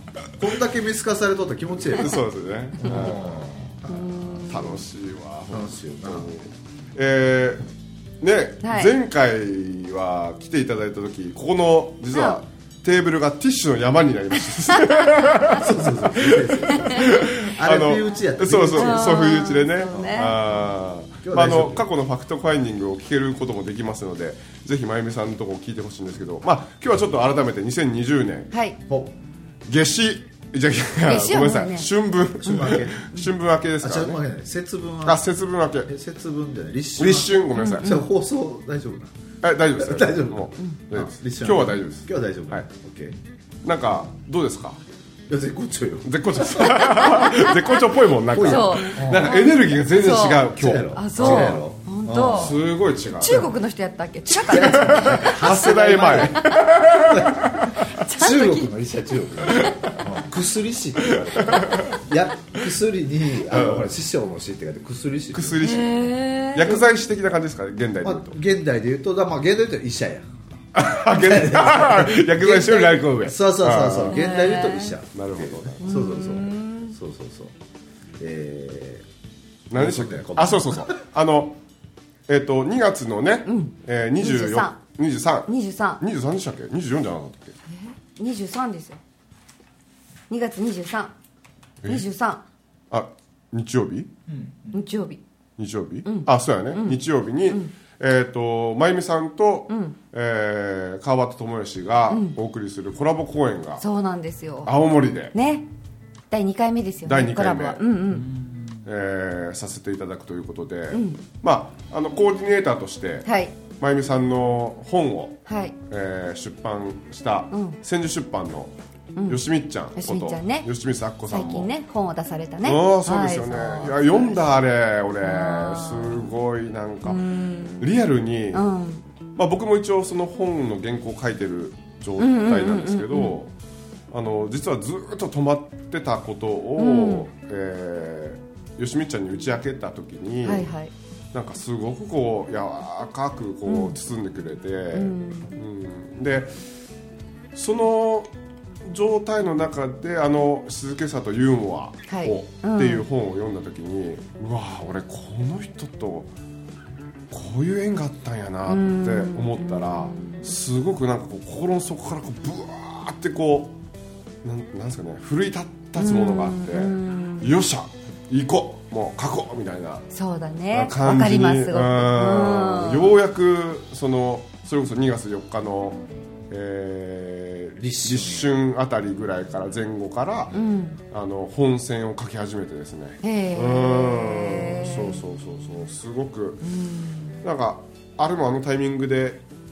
こんだけ見透かされとったら気持ちいいそうですよね、うん楽しいわ、楽しいよなえーねはい前回は来ていただいた時ここの実ははテーブルがティッシュの山になりましたあれ身内やったそうそうあーそう冬打ちでねそうねあー今日は大丈夫まあ、あの過去のファクトファインディングを聞けることもできますのでぜひまゆみさんのところ聞いてほしいんですけど、まあ、今日はちょっと改めて2020年はいほ夏至じゃあ夏至ごめはんもうねなさい、春分 春分明け分明けであすちかょらっとね待ってね節分あは節分明けえ節分じゃない立春は立春ごめんなさい、じゃあ放送大丈夫なえ大丈夫ですよ 大丈夫もう大丈夫です立今春日は大丈夫です今日は大丈夫はいオッケーいなんかどうですかや絶好調よ絶好調です 絶好調っぽいもんなんかそなんかエネルギーが全然違うそうそうや今ろあそうやろ本当日すごい違う中国の人やったっけ違ったねちゃん8世代前と聞中い国の医者中国 薬師って言われたいや薬にあのほら師匠の師って書いて薬師薬師へえ薬剤師的な感じですかね現代でま言あうと、現代で言うとだまあ現代で言うと医者や 現代 薬剤師よりライクオブやそうそうそうそう現代ユートピシャなるほどそうそうそうそうそうそうえ何でしたっけあそうそうそうあのえっ、と2月のね、えー、242323 2323でしたっけ24じゃなかったっけですよ2月2323 23あ日曜日日曜日日曜日、あそうやね、日曜日に、えっ、と真由美さんと、えー川端智義がお送りするコラボ公演がそうなんですよ青森で、ね第2回目ですよね第二コ回ラボ目はうんうんえーさせていただくということで、まああのコーディネーターとして、はい真由美さんの本を、はいえー出版した、ん千住出版の、よしみっちゃんことよしみっちゃんねよしみさっこさ最んも近ね本を出されたねああそうですよね、、はいいやそう読んだあれ俺すごいなんかリアルに、まあ、僕も一応その本の原稿を書いてる状態なんですけどあの実はずっと止まってたことを、えーよしみちゃんに打ち明けた時に、はいはいなんかすごくこう柔らかくこう包んでくれて、うんでその状態の中であの「静けさとユーモアを」はいっていう本を読んだ時に、うわあ俺この人とこういう縁があったんやなって思ったら、すごくなんかこう心の底からこうブワーってこうなんなんですかね奮い立つものがあって、よっしゃ行こうもう書こうみたいな。そうだねわ感かりじにますすごくうんうんようやくそのそれこそ2月4日の、えー立立春あたりぐらいから前後から、あの本線を書き始めてですね、へうんえそうそうそうそうすごく、なんかあれもあのタイミングで